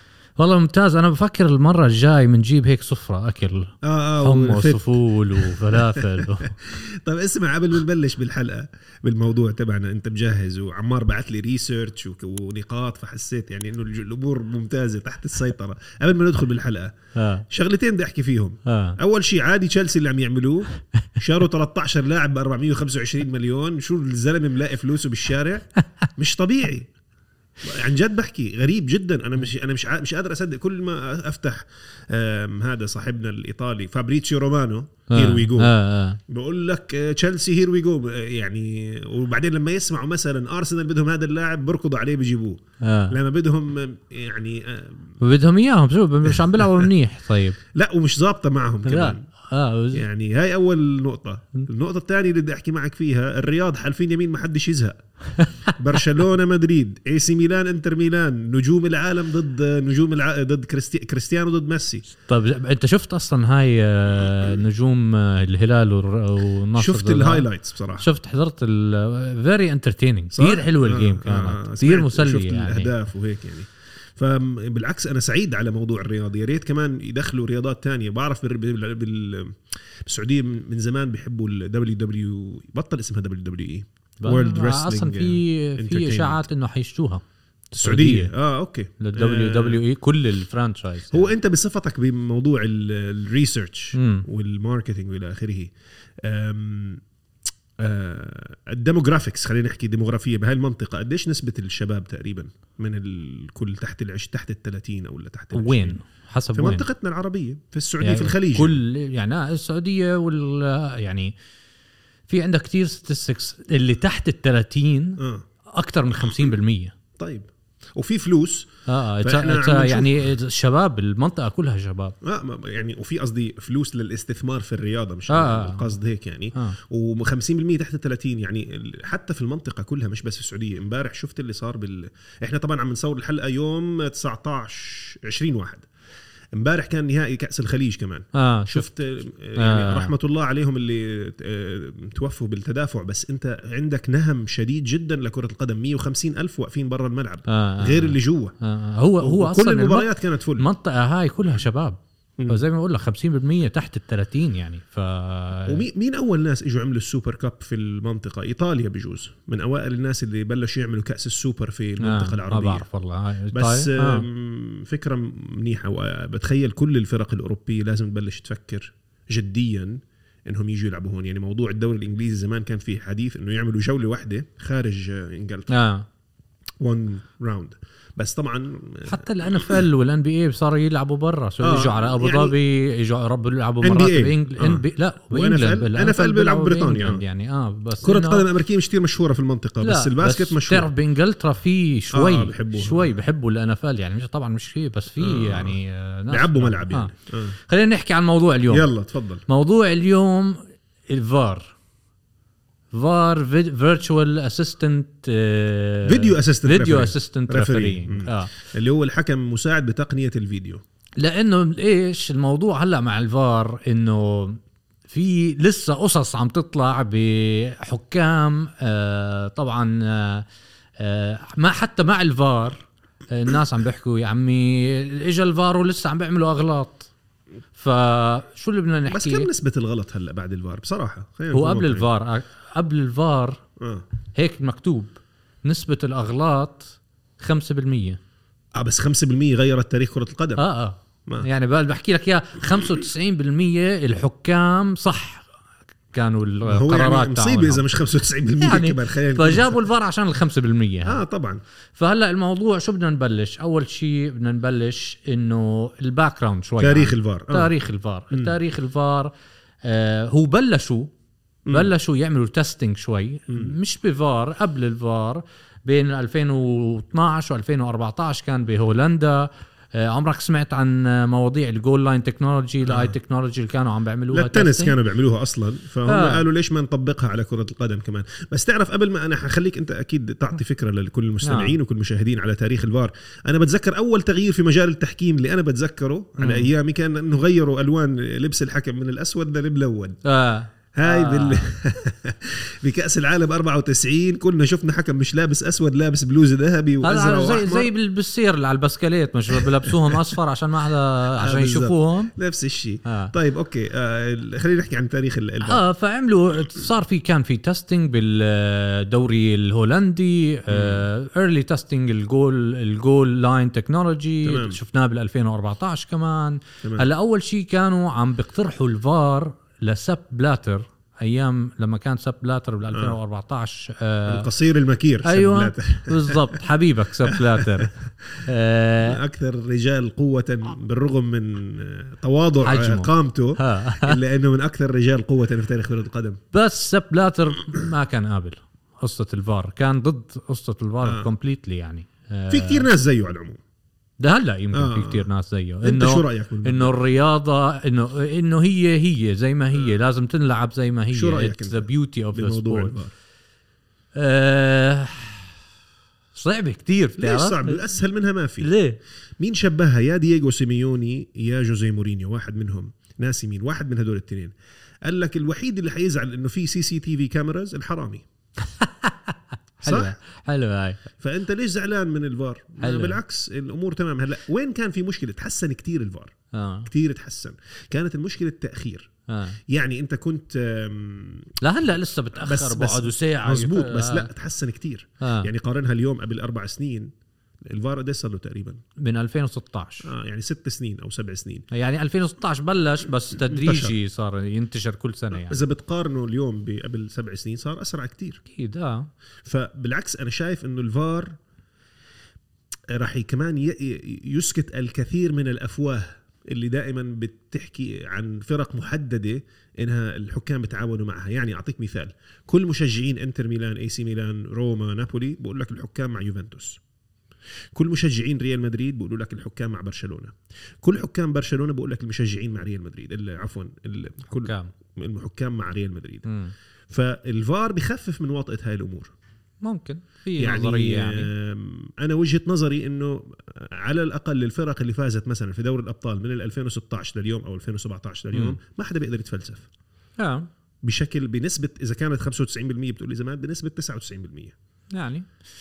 والله ممتاز انا بفكر المره الجاي بنجيب هيك سفره اكل اه اه حمص وفت. وفول وفلافل طيب اسمع قبل ما نبلش بالحلقه بالموضوع تبعنا انت مجهز وعمار بعت لي ريسيرش وك- ونقاط فحسيت يعني انه الج- الامور ممتازه تحت السيطره قبل ما ندخل بالحلقه اه شغلتين بدي احكي فيهم اه اول شيء عادي تشيلسي اللي عم يعملوه شاروا 13 لاعب ب 425 مليون شو الزلمه ملاقي فلوسه بالشارع مش طبيعي عن جد بحكي غريب جدا انا مش انا مش عا- مش قادر اصدق كل ما افتح آم، هذا صاحبنا الايطالي فابريتشيو رومانو هير وي جو اه اه بقول لك آه، تشيلسي هير وي جو يعني وبعدين لما يسمعوا مثلا ارسنال بدهم هذا اللاعب بركضوا عليه بجيبوه اه لما بدهم آم، يعني آم، بدهم اياهم شوف مش عم بيلعبوا منيح طيب لا ومش ظابطه معهم كمان لا اه يعني هاي اول نقطه النقطه الثانيه اللي بدي احكي معك فيها الرياض حالفين يمين ما حدش يزهق برشلونه مدريد اي سي ميلان انتر ميلان نجوم العالم ضد نجوم الع... ضد كريستي... كريستيانو ضد ميسي طيب انت شفت اصلا هاي آه، نجوم آه، الهلال والر- والنصر شفت ذول؟ الهايلايتس بصراحه شفت حضرت فيري انترتيننج صح؟ كثير حلوه الجيم آه، كانت آه، كثير سمعت- شفت مسليه يعني الاهداف وهيك يعني فبالعكس انا سعيد على موضوع الرياض يا ريت كمان يدخلوا رياضات تانية بعرف بال... بال... بال... بالسعوديه من زمان بيحبوا الدبليو دبليو E. بطل اسمها دبليو دبليو اي World اصلا Wrestling في في Entertainment. اشاعات انه حيشتوها السعوديه اه اوكي للدبليو دبليو اي E كل الفرانشايز آه. يعني. هو انت بصفتك بموضوع ال- الريسيرش مم. والماركتينج والى اخره أم، آه، الديموغرافيكس خلينا نحكي ديموغرافيه بهاي المنطقه قديش نسبه الشباب تقريبا من الكل تحت العش تحت ال 30 او لا تحت ال 20؟ وين حسب إيه؟ في وين منطقتنا العربيه في السعوديه يعني في الخليج كل يعني آه، السعوديه وال يعني في عندك كثير ستاتستكس اللي تحت ال 30 اه اكثر من 50% طيب وفي فلوس اه it's- فإحنا it's- عم نشوف- يعني الشباب المنطقه كلها شباب آه ما- يعني وفي قصدي فلوس للاستثمار في الرياضه مش آه. القصد هيك يعني آه. و50% تحت ال 30 يعني ال- حتى في المنطقه كلها مش بس في السعوديه امبارح شفت اللي صار بال احنا طبعا عم نصور الحلقه يوم 19 20 واحد امبارح كان نهائي كاس الخليج كمان اه شوف شفت آه، يعني آه. رحمه الله عليهم اللي آه، توفوا بالتدافع بس انت عندك نهم شديد جدا لكره القدم 150 الف واقفين برا الملعب آه آه، غير اللي جوا آه آه، هو هو كل اصلا المنطقة- المباريات كانت فل المنطقه هاي كلها شباب مم. فزي ما بقول لك 50% تحت ال 30 يعني ف ومين مين اول ناس اجوا عملوا السوبر كاب في المنطقه ايطاليا بجوز من اوائل الناس اللي بلشوا يعملوا كاس السوبر في المنطقه آه ما العربيه بعرف والله هاي بس طيب. آه. آم، فكره منيحه وبتخيل كل الفرق الاوروبيه لازم تبلش تفكر جديا انهم يجوا يلعبوا هون يعني موضوع الدوري الانجليزي زمان كان فيه حديث انه يعملوا جوله واحده خارج آه، انجلترا اه وان راوند بس طبعا حتى الان اف ال والان بي اي صاروا يلعبوا برا سو آه، اجوا على ابو يعني- ظبي اجوا ربوا يلعبوا NBA. مرات بإنجل... آه. آه. بي... لا و NFL بإنجلند، بال- NFL NFL بيلعبوا بريطانيا. بإنجلند يعني اه بس كره إنه- قدم امريكيه مش كثير مشهوره في المنطقه لا بس الباسكت مشهور بتعرف بانجلترا في شوي آه، آه بحبوها. شوي بحبوا الان اف ال يعني مش طبعا مش في بس في آه. آه. يعني آه ناس بيعبوا ملعب آه. يعني آه. خلينا نحكي عن موضوع اليوم يلا. يلا تفضل موضوع اليوم الفار فار فيرتشوال اسيستنت آه، فيديو assistant فيديو referee. اسيستنت Referee. ريفري مم. اه اللي هو الحكم مساعد بتقنيه الفيديو لانه ايش الموضوع هلا مع الفار انه في لسه قصص عم تطلع بحكام آه طبعا آه آه ما حتى مع الفار آه، الناس عم بيحكوا يا عمي اجى الفار ولسه عم بيعملوا اغلاط فشو اللي بدنا بس كم نحكي نسبة الغلط هلا بعد الفار بصراحة خلينا هو نكون قبل واقعيين. الفار آه، قبل الفار آه. هيك مكتوب نسبة الأغلاط 5% اه اه بس 5% غيرت تاريخ كرة القدم اه ما. يعني بقى بحكي لك اياها 95% الحكام صح كانوا هو القرارات يعني مصيبة إذا تاعونهم مش 95% يعني كمان خلينا نكون- فجابوا الفار عشان ال 5% اه آه. طبعا فهلا الموضوع شو بدنا نبلش؟ اول شيء بدنا نبلش انه الباك جراوند شوي تاريخ يعني. الفار آه. تاريخ الفار تاريخ الفار آه هو بلشوا بلشوا يعملوا تيستينج شوي مش بفار قبل الفار بين 2012 و2014 كان بهولندا آه، عمرك سمعت عن آه، مواضيع الجول لاين تكنولوجي الاي تكنولوجي اللي كانوا عم بيعملوها آه. للتنس testing؟ كانوا بيعملوها اصلا فهم آه. آه. قالوا ليش ما نطبقها على كرة القدم كمان بس تعرف قبل ما انا حخليك انت اكيد تعطي فكرة لكل نعم. المستمعين آه. وكل المشاهدين على تاريخ الفار انا بتذكر اول تغيير في مجال التحكيم اللي انا بتذكره على ايامي كان انه غيروا الوان لبس الحكم من الاسود للابيض اه هاي آه. آه. بال... بكاس العالم 94 كلنا شفنا حكم مش لابس اسود لابس بلوز ذهبي هلا وازرق زي واحمر زي بال- بالسير اللي على البسكليت مش بلبسوهم اصفر عشان ما حدا عشان بالظبط. يشوفوهم نفس الشيء آه. آه. طيب اوكي آه ال- خلينا نحكي عن تاريخ ال... ال- اه فعملوا صار في كان في تيستينج بالدوري الهولندي آه، ايرلي تيستينج الجول الجول لاين تكنولوجي تمام. شفناه بال 2014 كمان تمام. هلا اول شيء كانوا عم بيقترحوا الفار لسب بلاتر ايام لما كان سب بلاتر آه. بال 2014 آه القصير المكير ايوه شبلات. بالضبط حبيبك سب بلاتر آه اكثر الرجال قوه بالرغم من آه، تواضع آه، حجمه. قامته ها. الا انه من اكثر الرجال قوه في تاريخ كره القدم بس سب بلاتر ما كان قابل قصه الفار كان ضد قصه الفار آه. كومبليتلي يعني آه، في كثير ناس زيه على العموم ده هلا يمكن آه. في كتير ناس زيه انت شو انه رايك بالموضوع؟ انه الرياضه انه انه هي هي زي ما هي لازم تنلعب زي ما هي آه. شو رأيك ذا أنت بيوتي اوف ذا بالموضوع سبورت الفار؟ آه، صعبه كثير ليش صعب؟ الاسهل منها ما في ليه؟ مين شبهها يا دييغو سيميوني يا جوزي مورينيو واحد منهم ناسي مين واحد من هدول الاثنين قال لك الوحيد اللي حيزعل انه في سي سي تي في كاميراز الحرامي حلوه حلوه هاي فانت ليش زعلان من الفار حلو. بالعكس الامور تمام هلا وين كان في مشكله تحسن كتير الفار آه. كتير تحسن كانت المشكله التاخير آه. يعني انت كنت آم، لهلا لسه بتاخر بس- بس- بقعدوا ساعه مزبوط آه. بس لا تحسن كتير آه. يعني يعني قارنها اليوم قبل اربع سنين الفار قد إيش صار له تقريبا من 2016 آه يعني ست سنين او سبع سنين يعني 2016 بلش بس تدريجي صار ينتشر كل سنه يعني اذا بتقارنه اليوم قبل سبع سنين صار اسرع كتير اكيد اه فبالعكس انا شايف انه الفار راح كمان ي- ي- يسكت الكثير من الافواه اللي دائما بتحكي عن فرق محدده انها الحكام بتعاونوا معها يعني اعطيك مثال كل مشجعين انتر ميلان اي سي ميلان روما نابولي بقول لك الحكام مع يوفنتوس كل مشجعين ريال مدريد بيقولوا لك الحكام مع برشلونه كل حكام برشلونه بقول لك المشجعين مع ريال مدريد ال- عفوا ال- كل كام الحكام مع ريال مدريد مم. فالفار بخفف من وطئه هاي الامور ممكن في يعني يعني, نظريه يعني آم، انا وجهه نظري انه على الاقل الفرق اللي فازت مثلا في دوري الابطال من ال 2016 لليوم او 2017 لليوم مم. ما حدا بيقدر يتفلسف آه. بشكل بنسبه اذا كانت 95% بتقول لي زمان بنسبه 99% يعني